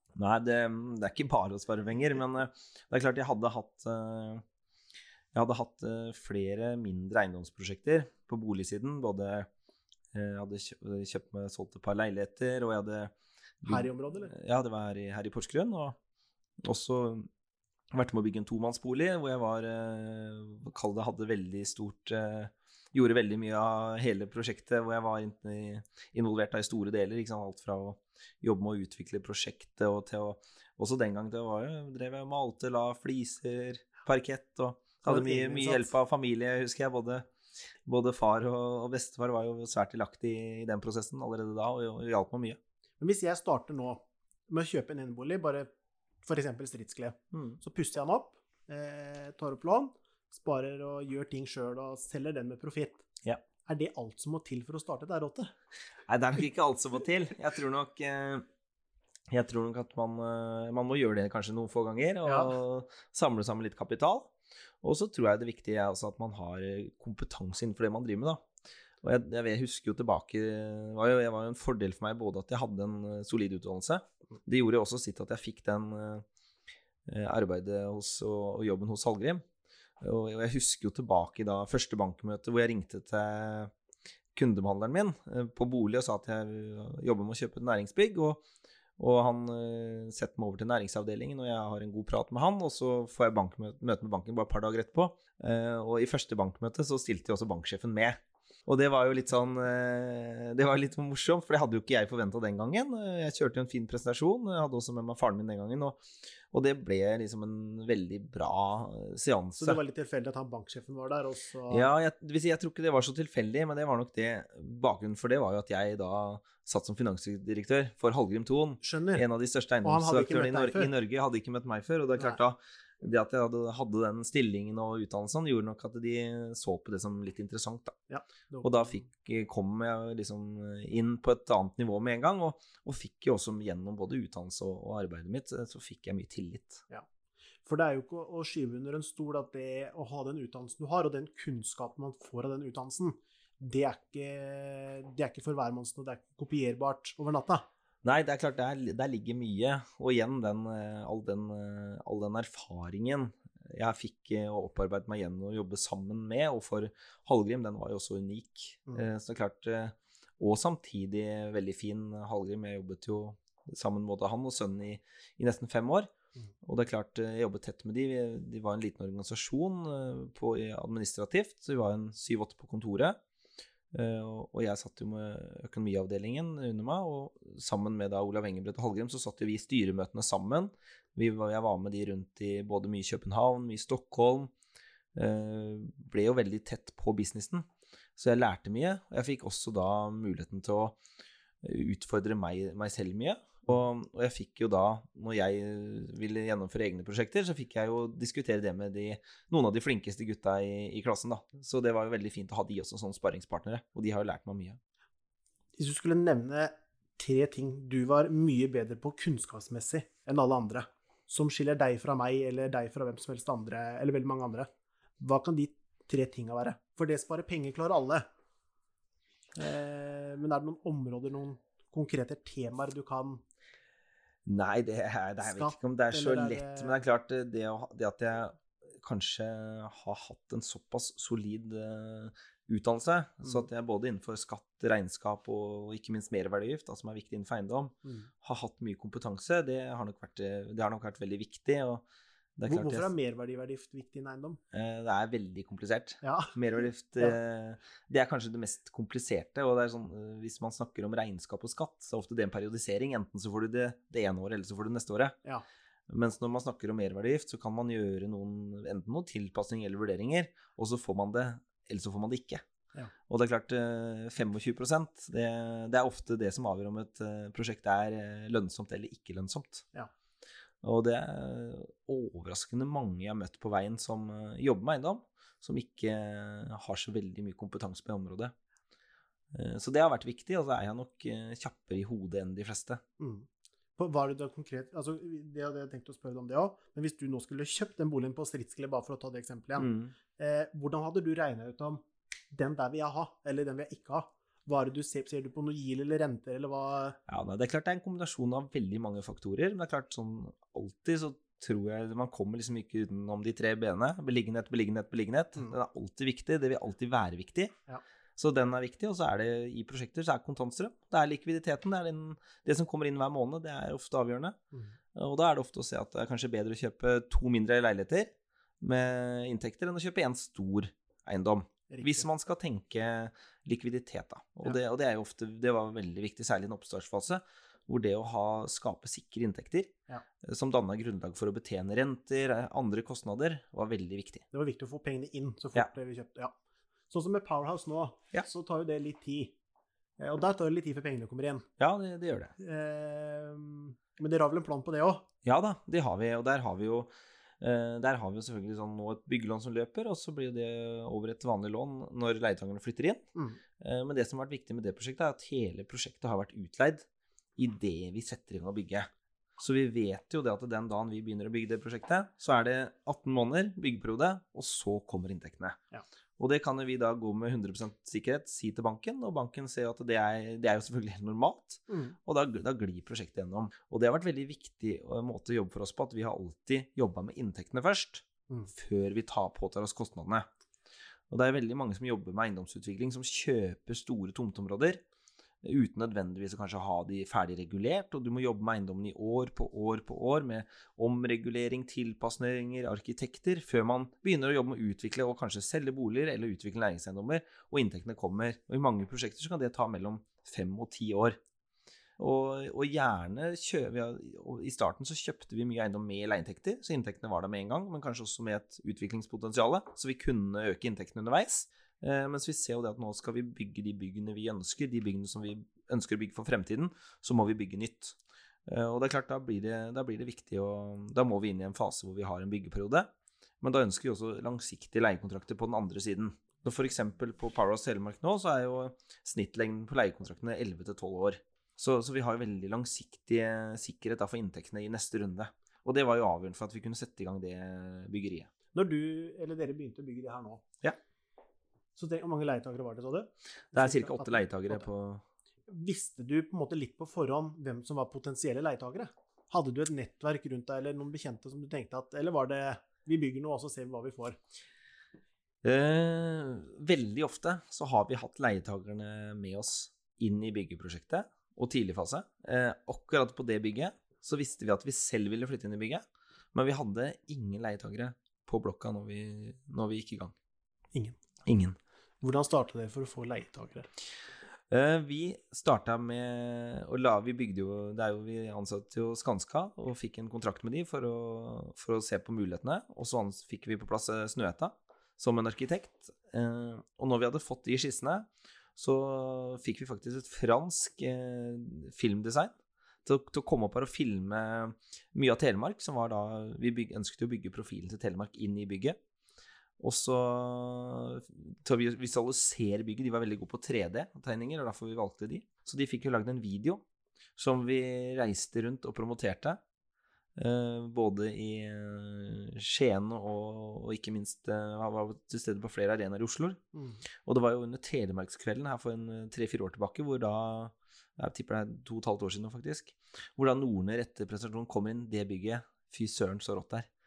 Nei, det, det er ikke bare å spare penger, men eh, det er klart jeg hadde hatt Jeg hadde hatt flere mindre eiendomsprosjekter på boligsiden. Både jeg hadde kjøpt, kjøpt meg solgt et par leiligheter, og jeg hadde her i området, eller? Ja, det var her i, her i Porsgrunn. Og også vært med å bygge en tomannsbolig hvor jeg var eh, Kall det hadde veldig stort eh, Gjorde veldig mye av hele prosjektet hvor jeg var involvert i store deler. Alt fra å jobbe med å utvikle prosjektet og til å Også den gang til å være, drev jeg og malte, la fliser, parkett og hadde mye, mye hjelp av familie, husker jeg. Både, både far og, bestefar var jo svært delaktig i den prosessen allerede da og, og hjalp meg mye. Men hvis jeg starter nå, med å kjøpe en enebolig, bare f.eks. stridsklede. Mm. Så pusser jeg den opp, eh, tar opp lån, sparer og gjør ting sjøl og selger den med profitt. Ja. Er det alt som må til for å starte et R8? Nei, det er nok ikke alt som må til. Jeg tror nok eh, jeg tror nok at man, eh, man må gjøre det kanskje noen få ganger, og Ja. samle sammen litt kapital. Og så tror jeg det viktige er at man har eh, kompetanse innenfor det man driver med, da. Og jeg, jeg, husker jo tilbake Det var jo, var jo en fordel for meg både at jeg hadde en eh, solid utdannelse. Det gjorde jo også sitt at jeg fikk den eh, arbeidet hos, og, jobben hos Hallgrim. Og, jeg husker jo tilbake da første bankmøte hvor jeg ringte til kundebehandleren min på bolig og sa at jeg jobber med å kjøpe et næringsbygg. Og, og han eh, setter meg over til næringsavdelingen, og jeg har en god prat med han. Og så får jeg møte med banken bare et par dager etterpå. Uh, og i første bankmøte så stilte jo også banksjefen med. Og det var jo litt sånn eh, Det var litt morsomt, for det hadde jo ikke jeg forventa den gangen. Eh, Jeg kjørte jo en fin presentasjon, jeg hadde også med meg faren min den gangen. Og, og det ble liksom en veldig bra eh, seanse. Så det var litt tilfeldig at han banksjefen var der, også? Ja, jeg, jeg tror ikke det var så tilfeldig, men det var nok det Bakgrunnen for det var jo at jeg da satt som finansdirektør for Hallgrim Thon, Skjønner. en av de største eiendomsaktørene i, Nor i Norge. Hadde ikke møtt meg før. Og det er klart da det at jeg hadde, hadde den stillingen og utdannelsen, gjorde nok at de så på det som litt interessant. da. Ja, Og da fikk, kom jeg liksom inn på et annet nivå med en gang, og, og fikk jo også gjennom både utdannelse og, og arbeidet mitt, så fikk jeg mye tillit. For det er jo ikke å skyve under en stol at det å ha den utdannelsen du har, og den kunnskapen man får av den utdannelsen, det er ikke, det er ikke for hvermannsen, og det er ikke kopierbart over natta. Nei, det er klart, der, der ligger mye. Og igjen, den, eh, all, den, eh, all den erfaringen jeg fikk eh, og opparbeidet meg gjennom å jobbe sammen med, og for Hallgrim, den var jo også unik. Mm. Eh, Så det er klart, eh, Og samtidig veldig fin Hallgrim. Jeg jobbet jo sammen med både han og sønnen i, i nesten fem år. Mm. Og det er klart, eh, jeg jobbet tett med de. De var en liten organisasjon eh, på, administrativt, så vi var en syv-åtte på kontoret. Eh, og jeg satt jo med økonomiavdelingen under meg, og sammen med da Olav Engebrett og Hallgrim så satt jo vi i styremøtene sammen. Vi, jeg var med de rundt i både mye København, mye Stockholm. Eh, ble jo veldig tett på businessen, så jeg lærte mye. Og jeg fikk også da muligheten til å utfordre meg, meg selv mye. Og, og jeg fikk jo da, når jeg ville gjennomføre egne prosjekter, så fikk jeg jo diskutere det med de, noen av de flinkeste gutta i, i klassen, da. Så det var jo veldig fint å ha de også som sparringspartnere, og de har jo lært meg mye. Hvis du skulle nevne tre ting du var mye bedre på kunnskapsmessig enn alle andre, som skiller deg fra meg eller deg fra hvem som helst andre, eller veldig mange andre, hva kan de tre tinga være? For det sparer penger klarer alle. Eh, men er det noen områder, noen konkrete temaer du kan Nei, det, er, det er, jeg vet ikke om det er så lett, men det er klart det, det, det at jeg kanskje har hatt en såpass solid eh, utdannelse, så Mm. at jeg både innenfor skatt, regnskap og, ikke minst merverdiavgift, da, som er viktig innenfor eiendom, har hatt mye kompetanse, det har nok vært, eh, det har nok vært veldig viktig. og er Hvor- Hvorfor er merverdiavgift viktig i en eiendom? eh, Det er veldig komplisert. Ja. Merverdiavgift eh, det er kanskje det mest kompliserte. og det sånn, eh, Hvis man snakker om regnskap og skatt, så er ofte det en periodisering. Enten så får du det det ene året, eller så får du det neste året. Ja. Mens når man snakker om merverdiavgift, så kan man gjøre noen, enten noen tilpasning eller vurderinger, og så får man det, eller så får man det ikke. Ja. Og det er klart, eh, 25 det, det er ofte det som avgjør om et prosjekt er lønnsomt eller ikke lønnsomt. Ja. Og det er overraskende mange jeg har møtt på veien som eh, jobber med eiendom, som ikke eh, har så veldig mye kompetanse på det området. Eh, Så det har vært viktig, og så er jeg nok kjappere i hodet enn de fleste. Mm. Hva er det da konkret altså Det hadde jeg tenkt å spørre deg om det òg, men hvis du nå skulle kjøpt den boligen på Stridskle, bare for å ta det eksempelet igjen, Mm. eh, hvordan hadde du regna ut om den der vil jeg ha, eller den vil jeg ikke ha? Hva er det du ser, ser du på noe GIL eller renter, eller hva Ja, det er klart det er en kombinasjon av veldig mange faktorer, men det er klart sånn alltid så tror jeg man kommer liksom ikke utenom de tre b-ene. Beliggenhet, beliggenhet, beliggenhet. Mm. Den er alltid viktig. Det vil alltid være viktig. Ja. Så den er viktig, og så er det i prosjekter så er kontantstrøm. Det er likviditeten. Det er den, det som kommer inn hver måned. Det er ofte avgjørende. Mm. Og da er det ofte å se at det er kanskje bedre å kjøpe to mindre leiligheter med inntekter enn å kjøpe én stor eiendom. Riktig. Hvis man skal tenke likviditet, da. Og, Ja. det, og det er jo ofte Det var veldig viktig, særlig i en oppstartsfase, hvor det å ha, skape sikre inntekter Ja. eh, som danna grunnlag for å betjene renter, eh, andre kostnader, var veldig viktig. Det var viktig å få pengene inn så fort Ja. det vi kjøpte. Ja. Sånn som med Powerhouse nå, så tar jo det litt tid. Eh, Og der tar det litt tid før pengene kommer igjen. Ja, det, det gjør det. Eh, Men dere har vel en plan på det òg? Ja da, det har vi, og der har vi jo der har vi jo selvfølgelig sånn nå et byggelån som løper, og så blir det over et vanlig lån når leietakerne flytter inn. Mm. Eh, Men det som har vært viktig med det prosjektet, er at hele prosjektet har vært utleid idet vi setter i gang å bygge. Så vi vet jo det at den dagen vi begynner å bygge det prosjektet, så er det 18 måneder byggeperiode, og så kommer inntektene. Ja. Og det kan vi da gå med 100% sikkerhet si til banken, og banken ser at det er, det er jo selvfølgelig helt normalt. Mm. Og da, da glir prosjektet gjennom. Og det har vært veldig viktig eh, måte å jobbe for oss på, at vi har alltid jobba med inntektene først, Mm. før vi tar påtar oss kostnadene. Og det er veldig mange som jobber med eiendomsutvikling, som kjøper store tomteområder uten nødvendigvis å kanskje ha de ferdig regulert, og du må jobbe med eiendommen i år på år på år med omregulering, tilpasninger, arkitekter, før man begynner å jobbe med å utvikle og kanskje selge boliger eller utvikle næringseiendommer, og inntektene kommer. Og i mange prosjekter så kan det ta mellom fem og ti år. Og, og gjerne kjø, vi har, og I starten så kjøpte vi mye eiendom med leieinntekter, så inntektene var der med en gang, men kanskje også med et utviklingspotensial, så vi kunne øke inntektene underveis. Eh, mens vi ser jo det at nå skal vi bygge de byggene vi ønsker, de byggene som vi ønsker å bygge for fremtiden, så må vi bygge nytt. Eh, og det er klart, da blir det, da blir det viktig å Da må vi inn i en fase hvor vi har en byggeperiode. Men da ønsker vi også langsiktige leiekontrakter på den andre siden. For eksempel på Powerhouse Telemark nå, så er jo snittlengden på leiekontraktene 11-12 år. Så, så vi har veldig langsiktig sikkerhet for inntektene i neste runde. Og det var jo avgjørende for at vi kunne sette i gang det byggeriet. Når du, eller dere begynte å bygge det her nå, Ja. Så hvor mange leietakere var det, sa du? Det er ca. åtte leietakere på Visste du på en måte litt på forhånd hvem som var potensielle leietakere? Hadde du et nettverk rundt deg, eller noen bekjente som du tenkte at Eller var det vi bygger noe, og så ser vi hva vi får? Eh, veldig ofte så har vi hatt leietakerne med oss inn i byggeprosjektet og tidligfase. Eh, akkurat på det bygget så visste vi at vi selv ville flytte inn i bygget, men vi hadde ingen leietakere på blokka når vi, når vi gikk i gang. Ingen. Ingen. Hvordan starta dere for å få leietakere? Eh, vi starta med å la Vi bygde jo Det er jo Vi ansatte jo Skanska og fikk en kontrakt med de for å, for å se på mulighetene. Og så fikk vi på plass eh, Snøhetta som en arkitekt. Eh, og når vi hadde fått de skissene, så fikk vi faktisk et fransk filmdesign til, til å komme opp her og filme mye av Telemark, som var da Vi bygg, ønsket å bygge profilen til Telemark inn i bygget. Og så til å visualisere bygget. De var veldig gode på 3D-tegninger, og derfor vi valgte de. Så de fikk jo lagd en video som vi reiste rundt og promoterte. Eh, både i eh, Skien og, og ikke minst eh, var- til stede på flere arenaer i Oslo. Mm. Og det var jo under Telemarkskvelden her for en tre-fire år tilbake, hvor da Jeg tipper det er to og et halvt år siden faktisk. Hvor da Norne etter presentasjonen kommer inn det bygget. Fy søren, så rått det er.